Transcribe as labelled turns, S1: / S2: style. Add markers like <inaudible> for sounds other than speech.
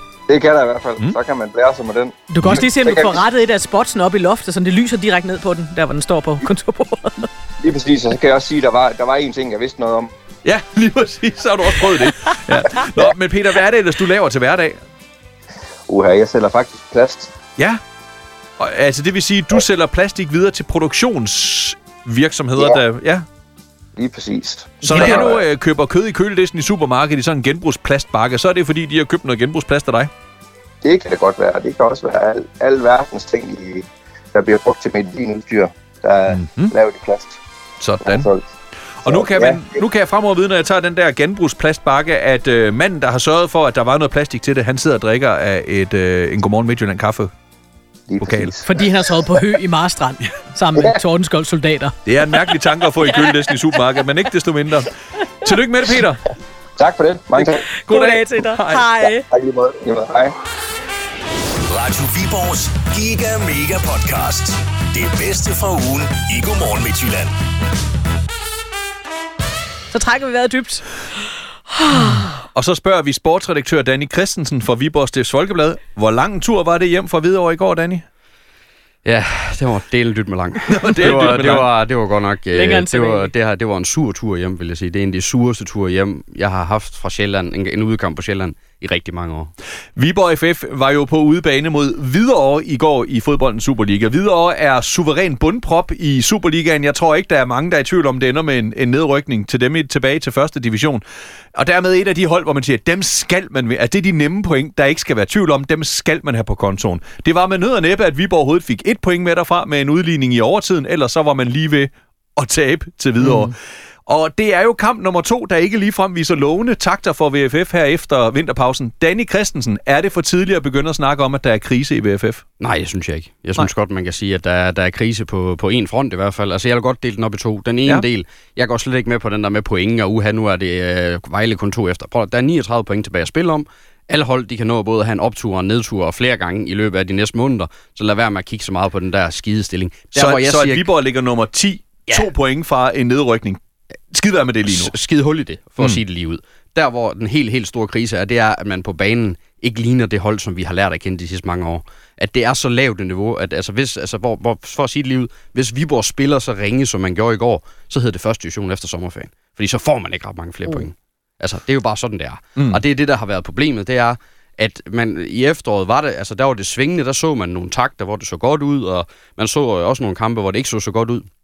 S1: der, det kan der i hvert fald. Mm. Så kan man blære sig med den.
S2: Du kan også lige se, om
S1: Det
S2: du
S1: kan
S2: får
S1: vi.
S2: rettet et af spotsen op i loftet, så det lyser direkte ned på den, der hvor den står på kontorbordet.
S1: Lige præcis, og så kan jeg også sige, at der var, der var en ting, jeg vidste noget om.
S3: Ja, <laughs> lige præcis. Så har du også prøvet det. Ja. Nå, men Peter, hvad er det ellers, du laver til hverdag?
S1: Uha, jeg sælger faktisk plast.
S3: Ja. Og, altså, det vil sige, du sælger plastik videre til produktionsvirksomheder,
S1: Ja.
S3: der... Ja.
S1: Lige præcis.
S3: Så når jeg nu øh, køber kød i køledisken i supermarkedet i sådan en genbrugsplastbakke, så er det fordi, de har købt noget genbrugsplast af dig.
S1: Det kan det godt være. Det kan også være al, al verdens ting, i, der bliver brugt til medicinudstyr, der er mm-hmm. lavet i plast.
S3: Sådan.
S1: Solgt.
S3: Og nu
S1: Altså, Så,
S3: kan,
S1: ja,
S3: man,
S1: det-
S3: nu kan jeg fremover vide, når jeg tager den der genbrugsplastbakke, at øh, manden, der har sørget for, at der var noget plastik til det, han sidder og drikker af et, øh, en Godmorgen Midtjylland kaffe.
S1: Lige
S3: Pokal.
S1: præcis.
S2: Fordi han har sovet på hø i Marstrand, sammen med Tordenskjolds soldater.
S3: Det er en mærkelig tanke at få i køledisken i supermarkedet, men ikke desto mindre. Tillykke med det, Peter.
S1: Tak for det. Mange tak.
S2: Goddag til dig.
S3: Hej.
S2: Hej.
S1: Tak i lige måde. Jamen, hej.
S4: Radio Viborgs Giga Mega Podcast. Det bedste fra ugen i Godmorgen Midtjylland.
S2: Så trækker vi vejret dybt.
S3: Og så spørger vi sportsredaktør Danny Christensen fra Viborg Stifts Folkeblad. Hvor lang en tur var det hjem fra Hvidovre i går, Danny?
S5: Ja, det var delt dybt med
S3: <laughs>
S5: lang.
S3: var delt
S5: det, var,
S3: dybt med
S5: det,
S3: lang.
S5: var, det var godt nok... øh,
S2: Længere end
S5: det, var,
S2: sædvanligt.
S5: det, her, det var en sur tur hjem, vil jeg sige. Det er en af de sureste ture hjem, jeg har haft fra Sjælland, en, en udkamp på Sjælland, i rigtig mange år.
S3: Viborg FF var jo på udebane mod Hvidovre i går i fodboldens Superliga. Hvidovre er suveræn bundprop i Superligaen. Jeg tror ikke, der er mange, der er i tvivl om, det ender med en, en nedrykning til dem i- tilbage til første division. Og dermed et af de hold, hvor man siger, dem skal man... Altså, det er de nemme point, der ikke skal være tvivl om, dem skal man have på kontoen. Det var med nød og næppe, at Viborg overhovedet fik et point med derfra med en udligning i overtiden, ellers så var man lige ved at tabe til Hvidovre. Mm. Og det er jo kamp nummer to, der ikke ligefrem viser lovende takter for VFF her efter vinterpausen. Danny Christensen, er det for tidligt at begynde at snakke om, at der er krise i VFF?
S5: Nej, jeg synes jeg ikke. Jeg synes godt, man kan sige, at der, er- der er krise på, på én front i hvert fald. Altså, jeg vil godt dele den op i to. Den ene
S3: Ja.
S5: ja. del, jeg går slet ikke med på den der med point, og uha, nu er det øh, Vejle kun to efter. Prøv, at- der er 39 point tilbage at spille om. Alle hold, de kan nå både at have en optur og en nedtur og flere gange i løbet af de næste måneder. Så lad være med at kigge så meget på den der skidestilling. Der,
S3: så
S5: hvor jeg
S3: så at
S5: siger,
S3: Viborg ligger nummer 10, ja.
S5: Ja.
S3: to point fra en nedrykning. Skid være med det lige nu.
S5: <laughs> s- skide hul i det, for mm. at sige det lige ud. Der, hvor den helt, helt store krise er, det er, at man på banen ikke ligner det hold, som vi har lært at kende de sidste mange år. At det er så lavt et niveau, at altså, hvis, altså, hvor, hvor, for at sige det lige ud, hvis Viborg spiller så ringe, som man gjorde i går, så hedder det første division efter sommerferien. Fordi så får man ikke ret mange flere uh. point. Altså, det er jo bare sådan, det er. Mm. Og det er det, der har været problemet, det er, at man i efteråret var det, altså der var det svingende, der så man nogle takter, hvor det så godt ud, og man så også nogle kampe, hvor det ikke så så godt ud